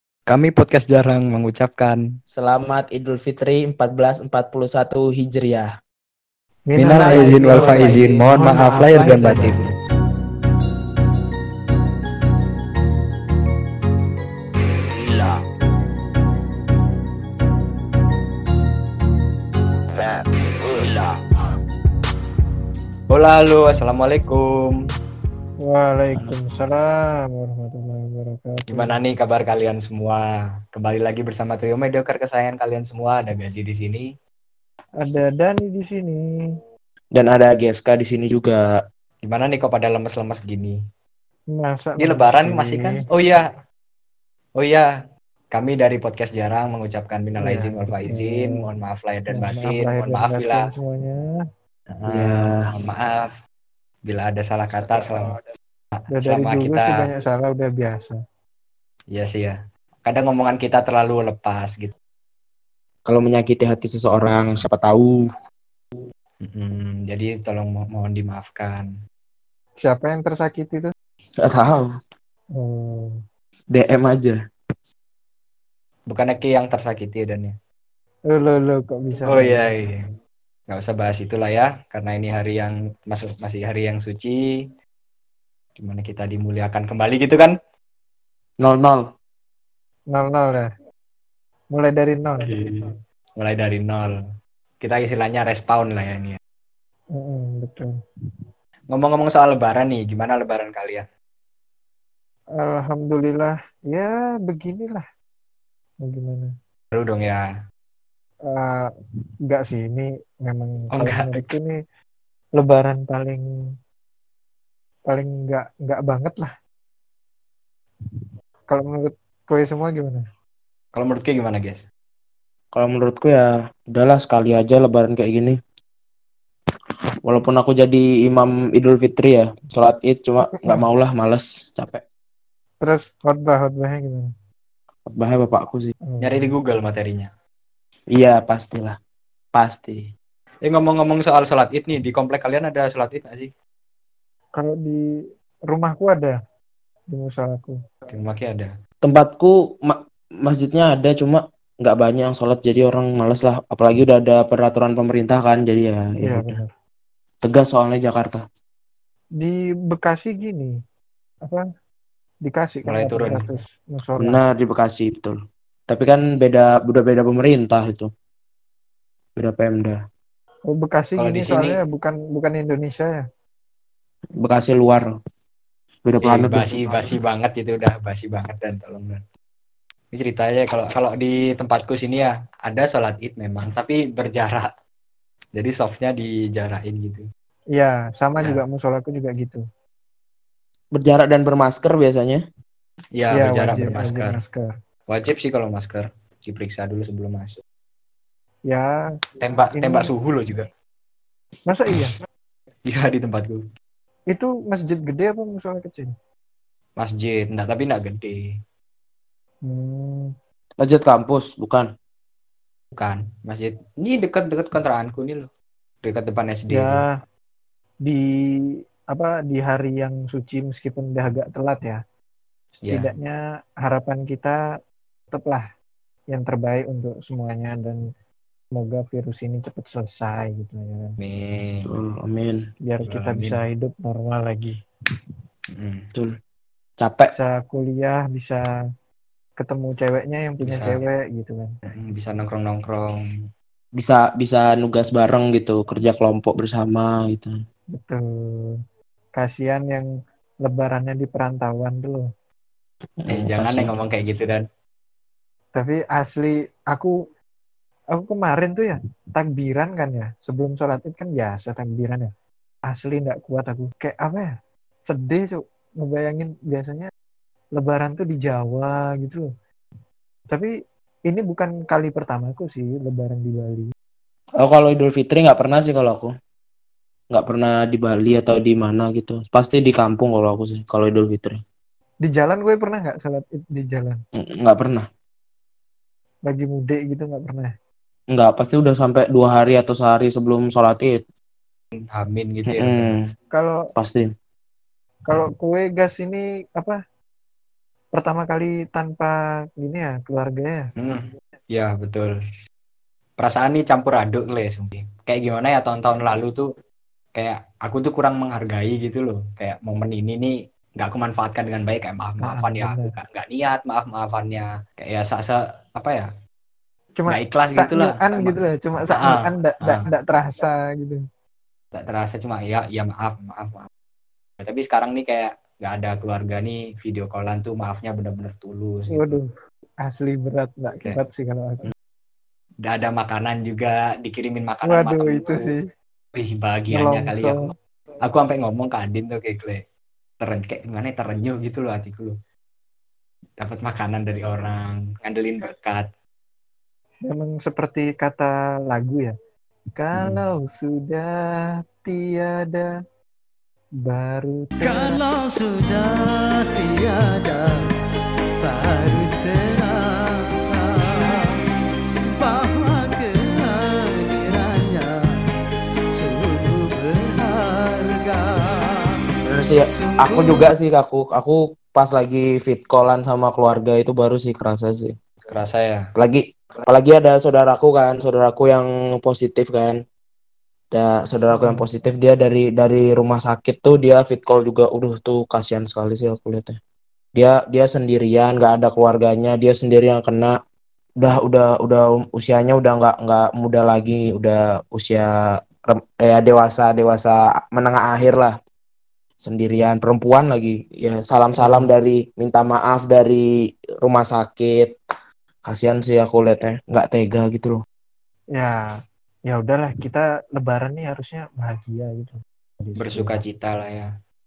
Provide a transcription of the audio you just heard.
Kami podcast jarang mengucapkan Selamat Idul Fitri 1441 Hijriah. minal aizin wal faizin. Mohon maaf lahir dan batin. Hola, halo, assalamualaikum. Waalaikumsalam warahmatullahi wabarakatuh. Gimana nih kabar kalian semua? Kembali lagi bersama trio mediocre kesayangan kalian semua. Ada Gazi di sini. Ada Dani di sini. Dan ada GSK di sini juga. Gimana nih kok pada lemes-lemes gini? Masa Ini Lebaran masih kan? Oh iya, oh iya. Kami dari podcast jarang mengucapkan minal Iya, aizin wal faizin. Mohon maaf lahir dan batin. Mohon maaf bila semuanya. Ah, Iya. mohon maaf bila ada salah kata selama Udah dari selama dulu kita sih banyak salah udah biasa. Iya sih ya. Kadang ngomongan kita terlalu lepas gitu. Kalau menyakiti hati seseorang, siapa tahu. Mm-mm, jadi tolong mo- mohon dimaafkan. Siapa yang tersakiti tuh? Gak tahu. Oh, DM aja. Bukannya Ki yang tersakiti dan ya. lo lo lo kok bisa? Oh iya iya. Nggak usah bahas itulah ya, karena ini hari yang masuk masih hari yang suci, di mana kita dimuliakan kembali gitu kan? 00. Nol nol ya. Mulai dari nol. Mulai dari nol. Kita istilahnya respawn lah ya ini. ya. Mm-mm, betul. Ngomong-ngomong soal Lebaran nih, gimana Lebaran kalian? Alhamdulillah. Ya beginilah. Gimana? Seru dong ya. Eh, enggak sih ini memang Oh, kalau enggak. menurutku ini lebaran paling paling enggak enggak banget lah kalau menurut kue semua gimana Kalau menurut Ki gimana guys? Kalau menurutku ya udahlah sekali aja lebaran kayak gini. Walaupun aku jadi imam Idul Fitri ya, sholat id cuma nggak mau lah, males, capek. terus khotbah khotbahnya gimana Bahaya bapakku sih. Oh. Nyari di Google materinya. Iya pastilah, pasti. Eh ngomong-ngomong soal sholat id nih, di komplek kalian ada sholat id nggak sih? kalau di rumahku ada di musolaku Di rumah Ki ada. Tempatku ma- masjidnya ada cuma nggak banyak yang sholat jadi orang males lah. Apalagi udah ada peraturan pemerintah kan, jadi ya, ya iya udah. benar Tegas soalnya Jakarta. di Bekasi gini apa dikasih kan Mulai turun. 800 musola Benar di Bekasi betul. Tapi kan beda udah beda pemerintah itu. Beda Pemda. oh, Bekasi Kalau gini di sini- soalnya bukan bukan Indonesia ya Bekasi luar. Beda planet. basi basi banget itu udah basi banget dan tolong dan. Ini ceritanya kalau kalau di tempatku sini ya ada sholat id memang tapi berjarak. Jadi softnya dijarakin gitu. Iya, sama Ya. juga musolaku juga gitu. Berjarak dan bermasker biasanya. Iya Iya, berjarak wajib- bermasker. wajib masker. Wajib sih kalau masker diperiksa dulu sebelum masuk. Ya, Tembak Ini- tembak suhu loh juga. masa iya? Iya di tempatku. Itu masjid gede apa musola kecil? Masjid, enggak tapi enggak gede. Hmm, Masjid kampus, bukan. Bukan, masjid. Ini dekat-dekat kontrakanku nih loh. Dekat depan SD. ya di apa di hari yang suci meskipun udah agak telat ya. Iya. Setidaknya harapan kita tetaplah yang terbaik untuk semuanya dan semoga virus ini cepat selesai gitu ya kan. Amin. Betul, amin. Biar Betul, kita amin. bisa hidup normal lagi. Mm. Capek. Bisa kuliah, bisa ketemu ceweknya yang punya Bisa. cewek gitu kan. Mm, Bisa nongkrong-nongkrong. Bisa bisa nugas bareng gitu, kerja kelompok bersama gitu. Betul. Kasihan yang lebarannya di perantauan tuh loh. Eh, Hmm, jangan yang ngomong kayak gitu dan. Tapi asli aku aku kemarin tuh ya takbiran kan ya. Sebelum sholat id kan biasa takbiran ya. Asli nggak kuat aku. Kayak apa ya? Sedih cuk. Ngebayangin biasanya lebaran tuh di Jawa gitu loh. Tapi ini bukan kali pertamaku sih lebaran di Bali. Oh, kalau Idul Fitri nggak pernah sih kalau aku. Nggak pernah di Bali atau di mana gitu. Pasti di kampung kalau aku sih, kalau Idul Fitri. Di jalan gue pernah nggak sholat id di jalan? Nggak pernah. Lagi mudik gitu nggak pernah. Nggak, pasti udah sampai dua hari atau sehari sebelum sholat id. Hamin gitu ya. Mm-mm, Kalau pasti. kalau kue gas ini apa pertama kali tanpa gini ya keluarga ya. Hmm, ya betul. Perasaan ini campur aduk le, sumpah. Kayak gimana ya tahun-tahun lalu tuh kayak aku tuh kurang menghargai gitu loh. Kayak momen ini nih nggak aku manfaatkan dengan baik kayak maaf maafan Ah, ya aku nggak nggak niat maaf maafannya kayak ya sa sa- apa ya Cuma nggak ikhlas gitu lah Cuma- gitu loh, cuma Ah, saknyuan ndak ndak ah. ndak terasa gitu. nggak terasa cuma ya ya maaf maaf maaf tapi sekarang nih kayak nggak ada keluarga nih video callan tuh maafnya bener-bener tulus gitu. Waduh, asli berat nggak Oke. kuat sih kalau aku. udah ada makanan juga dikirimin makanan Waduh itu sih. Wih, bahagianya kali ya. Nelongso. Aku sampai ngomong ke Adin tuh kayak teren kayak gimana ya, terenyuh gitu loh hatiku loh. Dapat makanan dari orang, ngandelin berkat. Memang seperti kata lagu ya. Kalau sudah tiada baru ter- Kalau sudah tiada baru terasa sih, aku juga sih aku aku pas lagi fit callan sama keluarga itu baru sih kerasa sih. Kerasa ya. Apalagi apalagi ada saudaraku kan, saudaraku yang positif kan. Ada saudaraku yang positif dia dari dari rumah sakit tuh dia fit call juga. Udah tuh kasihan sekali sih aku lihatnya. Dia dia sendirian, nggak ada keluarganya, dia sendiri yang kena. Udah udah udah usianya udah nggak nggak muda lagi, udah usia eh, dewasa dewasa menengah akhir lah. Sendirian perempuan lagi. Ya salam-salam dari minta maaf dari rumah sakit kasihan sih aku liatnya nggak tega gitu loh ya ya udahlah kita lebaran nih harusnya bahagia gitu. Bersuka cita lah ya.